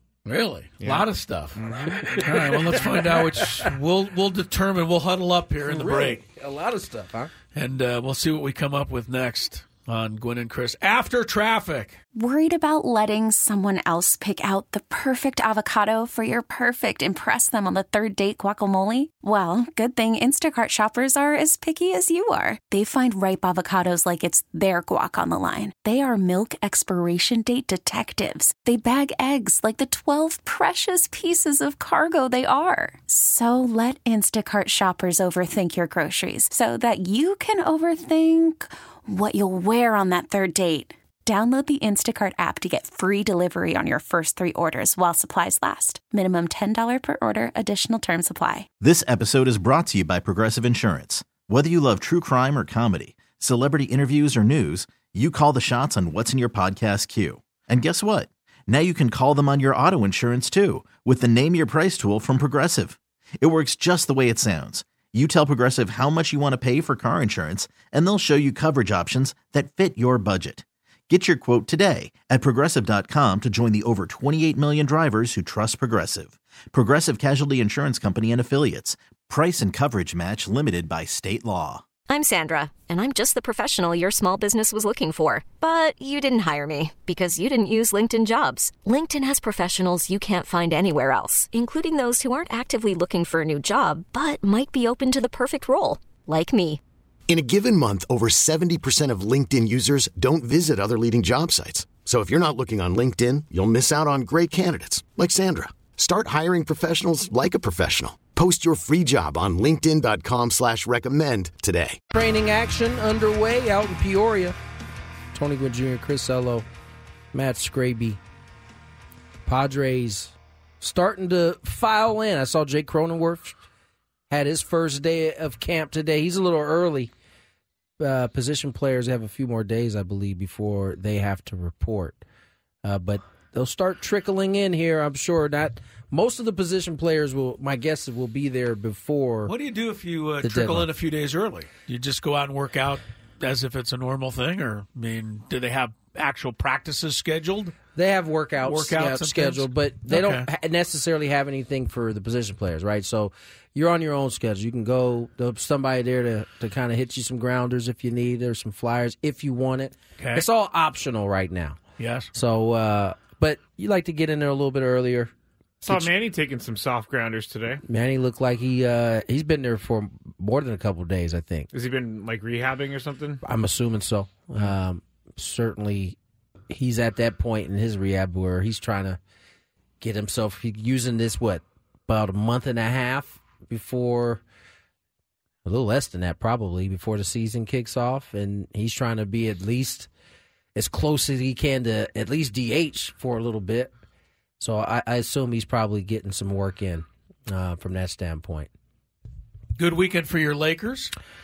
Really, a Yeah. lot of stuff. All right, well, let's find out which we'll we'll determine. We'll huddle up here in the Really? break, A lot of stuff, huh? and uh, we'll see what we come up with next on Gwen and Chris after traffic. Worried about letting someone else pick out the perfect avocado for your perfect impress them on the third date guacamole? Well, good thing Instacart shoppers are as picky as you are. They find ripe avocados like it's their guac on the line. They are milk expiration date detectives. They bag eggs like the 12 precious pieces of cargo they are. So let Instacart shoppers overthink your groceries so that you can overthink what you'll wear on that third date. Download the Instacart app to get free delivery on your first three orders while supplies last. Minimum $10 per order, additional term supply. This episode is brought to you by Progressive Insurance. Whether you love true crime or comedy, celebrity interviews or news, you call the shots on what's in your podcast queue. And guess what? Now you can call them on your auto insurance too with the Name Your Price tool from Progressive. It works just the way it sounds. You tell Progressive how much you want to pay for car insurance, and they'll show you coverage options that fit your budget. Get your quote today at progressive.com to join the over 28 million drivers who trust Progressive. Progressive Casualty Insurance Company and Affiliates. Price and coverage match limited by state law. I'm Sandra, and I'm just the professional your small business was looking for. But you didn't hire me because you didn't use LinkedIn jobs. LinkedIn has professionals you can't find anywhere else, including those who aren't actively looking for a new job but might be open to the perfect role, like me. In a given month, over 70% of LinkedIn users don't visit other leading job sites. So if you're not looking on LinkedIn, you'll miss out on great candidates like Sandra. Start hiring professionals like a professional. Post your free job on linkedin.com/recommend slash recommend today. Training action underway out in Peoria. Tony Gwynn Jr., Chris Ello, Matt Scraby. Padres starting to file in. I saw Jake Cronenworth had his first day of camp today. He's a little early. Uh, position players have a few more days, I believe, before they have to report. Uh, but they'll start trickling in here, I'm sure. Not most of the position players will. My guess is will be there before. What do you do if you uh, The trickle deadline. in a few days early? You just go out and work out as if it's a normal thing, or I mean, do they have actual practices scheduled? They have workouts, Workouts yeah, and things? scheduled, but they don't Okay. ha- necessarily have anything for the position players, right? So you're on your own schedule. You can go there's somebody there to, to kind of hit you some grounders if you need, or some flyers if you want it. Okay. It's all optional right now. Yes. So, uh, but you like to get in there a little bit earlier. Saw Manny taking some soft grounders today. Manny looked like he uh, he's been there for more than a couple of days, I think. Has he been like rehabbing or something? I'm assuming so. Um, certainly, he's at that point in his rehab where he's trying to get himself he- using this what about a month and a half before, a little less than that probably before the season kicks off, and he's trying to be at least as close as he can to at least DH for a little bit. So I, I assume he's probably getting some work in uh, from that standpoint. Good weekend for your Lakers.